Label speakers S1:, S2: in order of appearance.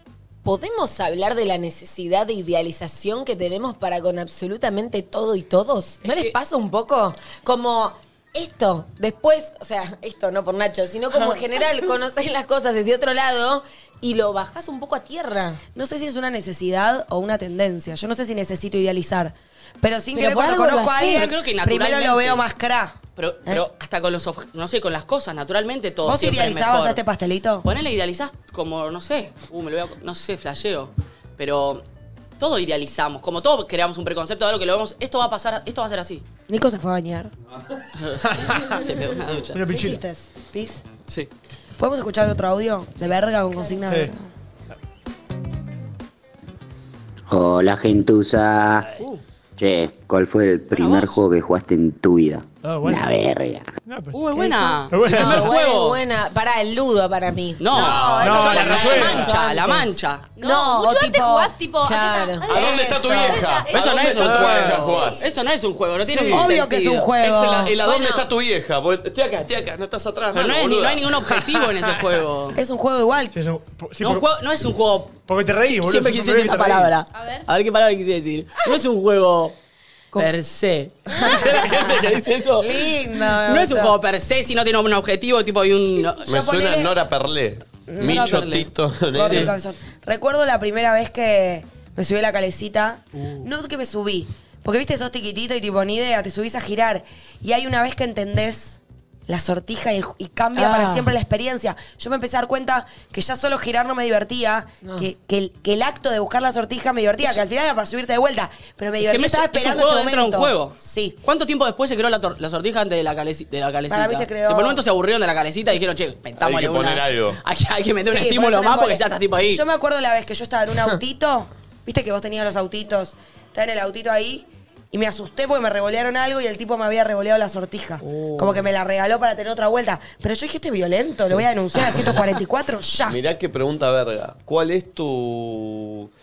S1: ¿Podemos hablar de la necesidad de idealización que tenemos para con absolutamente todo y todos? ¿No
S2: Es
S1: les
S2: que-
S1: pasa un poco? Como esto, después, o sea, esto no por Nacho, sino como
S2: Ah.
S1: en general conocés las cosas desde otro lado y lo bajás un poco a tierra.
S3: No sé si es una necesidad o una tendencia. Yo no sé si necesito idealizar. Pero sin
S1: Pero
S3: querer,
S1: por
S3: cuando
S1: algo lo
S3: conozco a
S1: haces.
S3: alguien,
S2: Yo creo que
S3: primero lo
S2: naturalmente.
S3: veo más cra.
S2: Pero, pero hasta con los obje- no sé, con las cosas, naturalmente todo
S3: ¿Eh? ¿Vos
S2: siempre es
S3: idealizabas
S2: mejor.
S3: a este pastelito?
S2: Ponele idealizás como, no sé, uh, me lo veo, no sé, flasheo. Pero todo idealizamos, como todo creamos un preconcepto de algo que lo vemos, esto va a pasar, esto va a ser así.
S3: Nico se fue a bañar.
S2: Se pegó una ducha.
S4: Una
S3: ¿Qué
S4: pichila.
S3: hiciste? ¿Pis?
S2: Sí.
S3: ¿Podemos escuchar otro audio de verga con consigna? de
S4: Sí.
S3: verga?
S5: Hola, gentuza.
S2: Uh,
S5: Che, ¿cuál fue el primer
S2: vos.
S5: juego que jugaste en tu vida?
S4: Ah, bueno.
S5: Una verga.
S4: No, pero-
S2: uh, es buena.
S4: Es buena.
S2: El primer
S4: No,
S1: igual es
S2: juego.
S1: buena. Pará, el ludo para mí.
S2: No, no,
S4: eso
S2: la,
S4: ya
S2: la
S4: fue.
S2: mancha, la
S1: Antes.
S2: mancha.
S6: No,
S3: No,
S6: mucho
S3: o
S6: antes
S3: tipo-
S6: jugás tipo. acá,
S1: Claro.
S6: acá,
S7: ¿A dónde está tu
S3: Eso.
S7: vieja?
S6: Eso
S7: ¿A
S2: no
S7: dónde
S2: es un
S7: está tu
S2: juego.
S7: vieja jugás?
S2: Eso no es un juego, no tiene
S7: Sí.
S2: un
S3: Obvio que es un
S2: sentido.
S3: juego.
S7: Es el, el a dónde
S1: Bueno.
S7: está tu vieja. Vos- Estoy acá, estoy acá, no estás atrás.
S2: Pero no, es ni-
S7: boluda.
S2: no hay ningún objetivo en ese juego.
S3: Es un juego igual.
S4: Sí, es un- po- sí,
S2: no, un
S4: por-
S2: juego- no es un juego.
S4: Porque te reí, boludo.
S2: Siempre
S4: es un
S2: quise decir
S4: juego
S2: esta
S4: que te reí.
S2: palabra.
S6: A ver.
S2: A ver qué palabra quise decir. No es un juego per se. Gente que dice eso.
S3: Lindo.
S2: No es un juego per se si no tiene un objetivo, tipo hay un.
S7: Me
S3: Yo
S7: suena
S3: ponele-
S7: Nora Perlé. Micho
S2: Perlé.
S7: Tito.
S3: Corte
S7: Sí.
S3: el cabezón. Recuerdo la primera vez que me subí a la calecita. No que me subí. Porque viste, sos tiquitito y tipo, ni idea, te subís a girar. Y hay una vez que entendés la sortija y, el ju- y cambia
S1: Ah.
S3: para siempre la experiencia. Yo me empecé a dar cuenta que ya solo girar no me divertía, que, que el, que el acto de buscar la sortija me divertía, que al final era para subirte de vuelta. Pero me
S2: Es
S3: divertía,
S2: que me-
S3: estaba
S2: es un
S3: esperando
S2: juego
S3: ese
S2: dentro de un
S3: momento.
S2: juego.
S3: Sí.
S2: ¿Cuánto tiempo después se creó la, tor- la sortija antes de la, caleci- de la calecita?
S3: Para mí se creó-
S2: Tipo, en un momento se aburrieron de la calecita y dijeron, che, metámosle
S7: Hay que
S2: una-
S7: poner algo.
S2: Hay, que- hay que meter un
S3: Sí,
S2: estímulo
S3: parece una
S2: más porque
S3: mole.
S2: ya estás tipo ahí.
S3: Yo me acuerdo la vez que yo estaba en un autito, viste que vos tenías los autitos, estaba en el autito ahí y me asusté porque me revolearon algo y el tipo me había revoleado la sortija.
S2: Oh.
S3: Como que me la regaló para tener otra vuelta. Pero yo dije, este es violento, lo voy a denunciar a 144 ya.
S7: Mirá qué pregunta verga. ¿Cuál es tu.